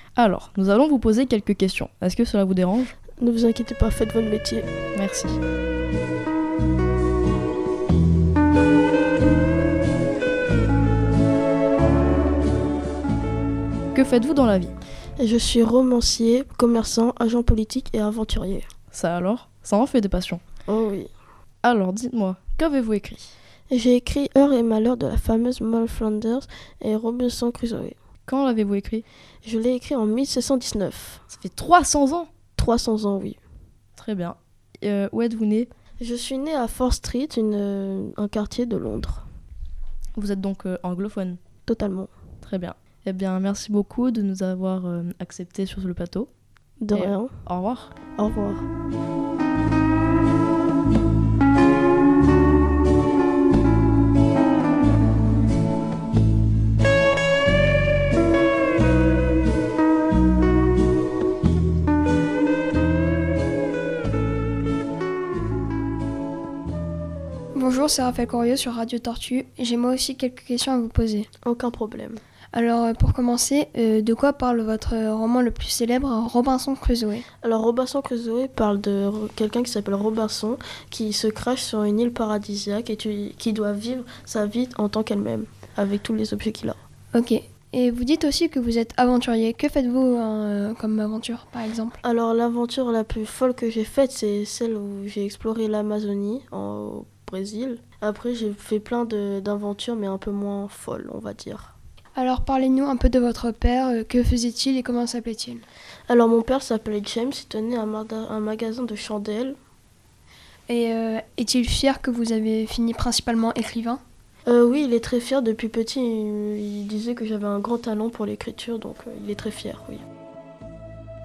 Alors, nous allons vous poser quelques questions. Est-ce que cela vous dérange Ne vous inquiétez pas, faites votre métier. Merci. Que faites-vous dans la vie Je suis romancier, commerçant, agent politique et aventurier. Ça alors Ça en fait des passions. Oh oui. Alors, dites-moi, qu'avez-vous écrit J'ai écrit Heure et malheur de la fameuse Moll Flanders et Robinson Crusoe. Quand l'avez-vous écrit Je l'ai écrit en 1719. Ça fait 300 ans 300 ans, oui. Très bien. Euh, où êtes-vous né Je suis né à Fort Street, une, euh, un quartier de Londres. Vous êtes donc euh, anglophone. Totalement. Très bien. Eh bien, merci beaucoup de nous avoir euh, acceptés sur le plateau. De Et rien. Au revoir. Au revoir. Bonjour, c'est Raphaël Corieux sur Radio Tortue. J'ai moi aussi quelques questions à vous poser. Aucun problème. Alors, euh, pour commencer, euh, de quoi parle votre euh, roman le plus célèbre, Robinson Crusoe Alors Robinson Crusoe parle de ro- quelqu'un qui s'appelle Robinson qui se crache sur une île paradisiaque et tu- qui doit vivre sa vie en tant qu'elle-même avec tous les objets qu'il a. Ok. Et vous dites aussi que vous êtes aventurier. Que faites-vous hein, euh, comme aventure, par exemple Alors l'aventure la plus folle que j'ai faite, c'est celle où j'ai exploré l'Amazonie en- au Brésil. Après j'ai fait plein de- d'aventures mais un peu moins folles on va dire. Alors, parlez-nous un peu de votre père. euh, que faisait-il et comment s'appelait-il Alors mon père s'appelait James, il tenait un, marda- un magasin de chandelles. Et euh, est-il fier que vous avez fini principalement écrivain Euh, oui il est très fier depuis petit, il, il disait que j'avais un grand talent pour l'écriture donc euh, il est très fier oui.